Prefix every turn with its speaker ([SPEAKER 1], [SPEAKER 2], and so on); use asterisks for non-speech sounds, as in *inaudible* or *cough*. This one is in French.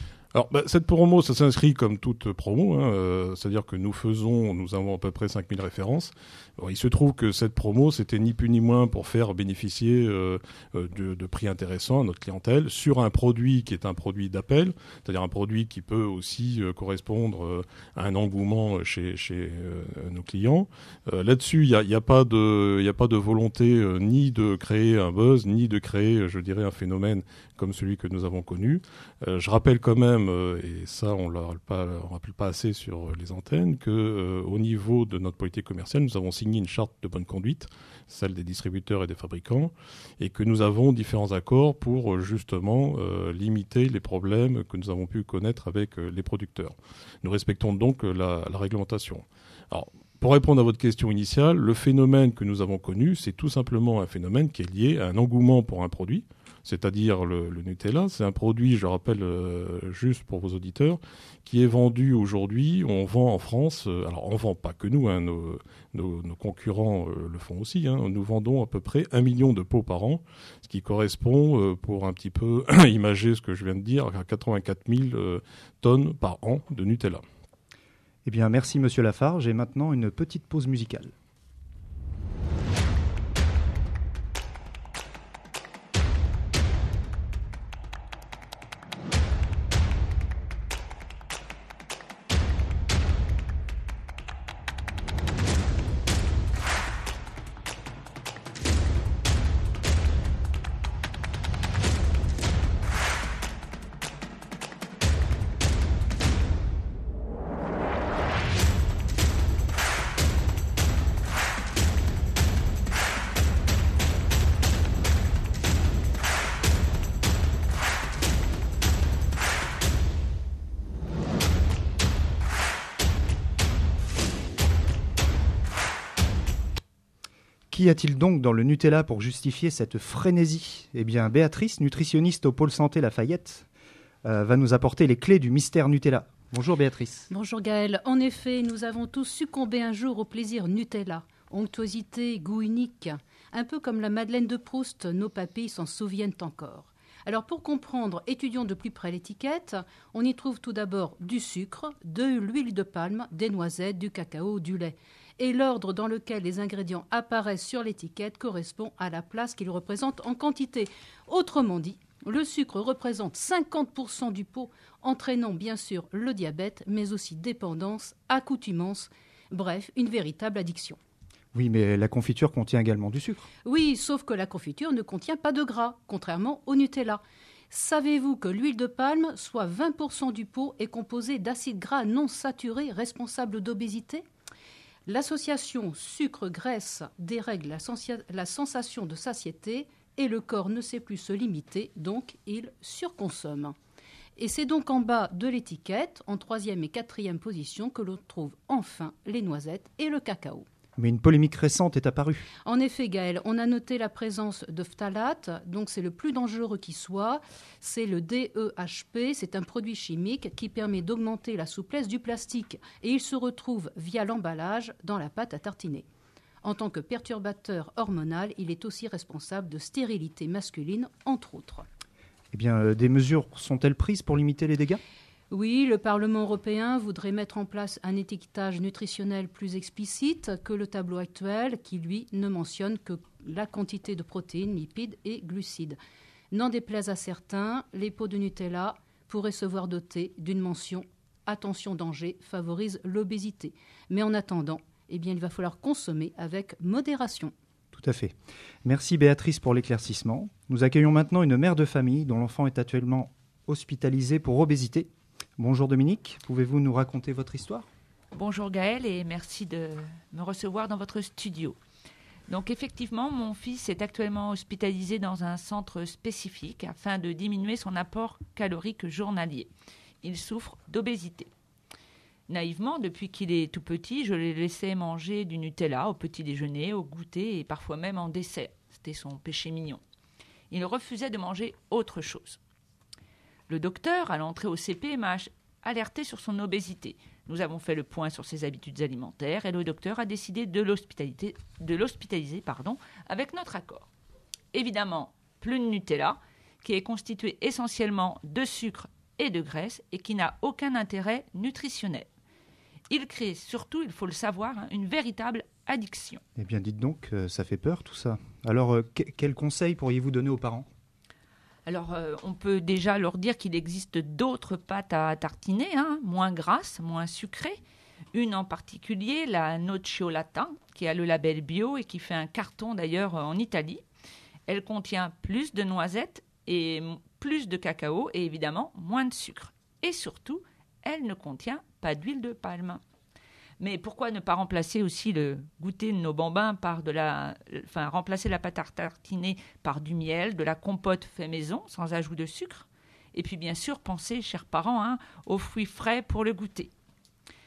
[SPEAKER 1] Alors, bah, cette promo, ça s'inscrit comme toute promo, hein, euh, c'est-à-dire que nous faisons, nous avons à peu près 5000 références. il se trouve que cette promo, c'était ni plus ni moins pour faire bénéficier euh, euh, de, prix intéressants à notre clientèle sur un produit qui est un produit d'appel, c'est-à-dire un produit qui peut aussi correspondre à un engouement chez, chez nos clients. Là-dessus, il n'y a, y a, de, a pas de volonté ni de créer un buzz, ni de créer, je dirais, un phénomène comme celui que nous avons connu. je rappelle quand même euh, et ça on ne le rappelle pas assez sur les antennes, qu'au euh, niveau de notre politique commerciale, nous avons signé une charte de bonne conduite, celle des distributeurs et des fabricants, et que nous avons différents accords pour justement euh, limiter les problèmes que nous avons pu connaître avec les producteurs. Nous respectons donc la, la réglementation. Alors, pour répondre à votre question initiale, le phénomène que nous avons connu, c'est tout simplement un phénomène qui est lié à un engouement pour un produit c'est-à-dire le, Nutella. C'est un produit, je rappelle euh, juste pour vos auditeurs, qui est vendu aujourd'hui. On vend en France, euh, alors on vend pas que nous, hein, nos, concurrents euh, le font aussi. Hein. nous vendons à peu près un million de pots par an, ce qui correspond, pour un petit peu *clears throat* imager ce que je viens de dire, à 84 000 tonnes par an de Nutella.
[SPEAKER 2] Eh bien, merci Monsieur Lafarge. Et maintenant, une petite pause musicale. Qu'y a-t-il donc dans le Nutella pour justifier cette frénésie? Eh bien, Béatrice, nutritionniste au pôle santé Lafayette, euh, va nous apporter les clés du mystère Nutella. Bonjour Béatrice.
[SPEAKER 3] Bonjour Gaël. En effet, nous avons tous succombé un jour au plaisir Nutella. Onctuosité, goût unique. Un peu comme la Madeleine de Proust, nos papilles s'en souviennent encore. Alors pour comprendre, étudions de plus près l'étiquette. On y trouve tout d'abord du sucre, de l'huile de palme, des noisettes, du cacao, du lait et l'ordre dans lequel les ingrédients apparaissent sur l'étiquette correspond à la place qu'ils représentent en quantité. Autrement dit, le sucre représente 50% du pot, entraînant bien sûr le diabète, mais aussi dépendance, accoutumance, bref, une véritable addiction.
[SPEAKER 2] Oui, mais la confiture contient également du sucre.
[SPEAKER 3] Oui, sauf que la confiture ne contient pas de gras, contrairement au Nutella. Savez-vous que l'huile de palme, soit 20% du pot, est composée d'acides gras non saturés responsables d'obésité? L'association sucre-graisse dérègle la, sensation de satiété et le corps ne sait plus se limiter, donc il surconsomme. Et c'est donc en bas de l'étiquette, en troisième et quatrième position, que l'on trouve enfin les noisettes et le cacao.
[SPEAKER 2] Mais une polémique récente est apparue.
[SPEAKER 3] En effet, Gaël, on a noté la présence de phtalate, donc c'est le plus dangereux qui soit. C'est le DEHP, c'est un produit chimique qui permet d'augmenter la souplesse du plastique et il se retrouve via l'emballage dans la pâte à tartiner. En tant que perturbateur hormonal, il est aussi responsable de stérilité masculine, entre autres.
[SPEAKER 2] Eh bien, euh, des mesures sont-elles prises pour limiter les dégâts?
[SPEAKER 3] Oui, le Parlement européen voudrait mettre en place un étiquetage nutritionnel plus explicite que le tableau actuel qui, lui, ne mentionne que la quantité de protéines, lipides et glucides. N'en déplaise à certains, les pots de Nutella pourraient se voir dotés d'une mention Attention danger favorise l'obésité. Mais en attendant, eh bien, il va falloir consommer avec modération.
[SPEAKER 2] Tout à fait. Merci Béatrice pour l'éclaircissement. Nous accueillons maintenant une mère de famille dont l'enfant est actuellement hospitalisé pour obésité Bonjour Dominique, pouvez-vous nous raconter votre histoire?
[SPEAKER 4] Bonjour Gaël et merci de me recevoir dans votre studio. Donc effectivement, mon fils est actuellement hospitalisé dans un centre spécifique afin de diminuer son apport calorique journalier. Il souffre d'obésité. Naïvement, depuis qu'il est tout petit, je l'ai laissé manger du Nutella au petit déjeuner, au goûter et parfois même en dessert. C'était son péché mignon. Il refusait de manger autre chose. Le docteur, à l'entrée au CP, m'a alerté sur son obésité. Nous avons fait le point sur ses habitudes alimentaires et le docteur a décidé de l'hospitaliser avec notre accord. Évidemment, plus de Nutella, qui est constitué essentiellement de sucre et de graisse et qui n'a aucun intérêt nutritionnel. Il crée surtout, il faut le savoir, hein, une véritable addiction.
[SPEAKER 2] Eh bien, dites donc, euh, ça fait peur tout ça. Alors, euh, quels conseils pourriez-vous donner aux parents?
[SPEAKER 4] Alors, euh, on peut déjà leur dire qu'il existe d'autres pâtes à tartiner, hein, moins grasses, moins sucrées. Une en particulier, la Nocciolata, qui a le label bio et qui fait un carton d'ailleurs en Italie. Elle contient plus de noisettes et plus de cacao et évidemment moins de sucre. Et surtout, elle ne contient pas d'huile de palme. Mais pourquoi ne pas remplacer aussi le goûter de nos bambins par de la, enfin remplacer la pâte à tartiner par du miel, de la compote fait maison sans ajout de sucre, et puis bien sûr penser, chers parents, hein, aux fruits frais pour le goûter.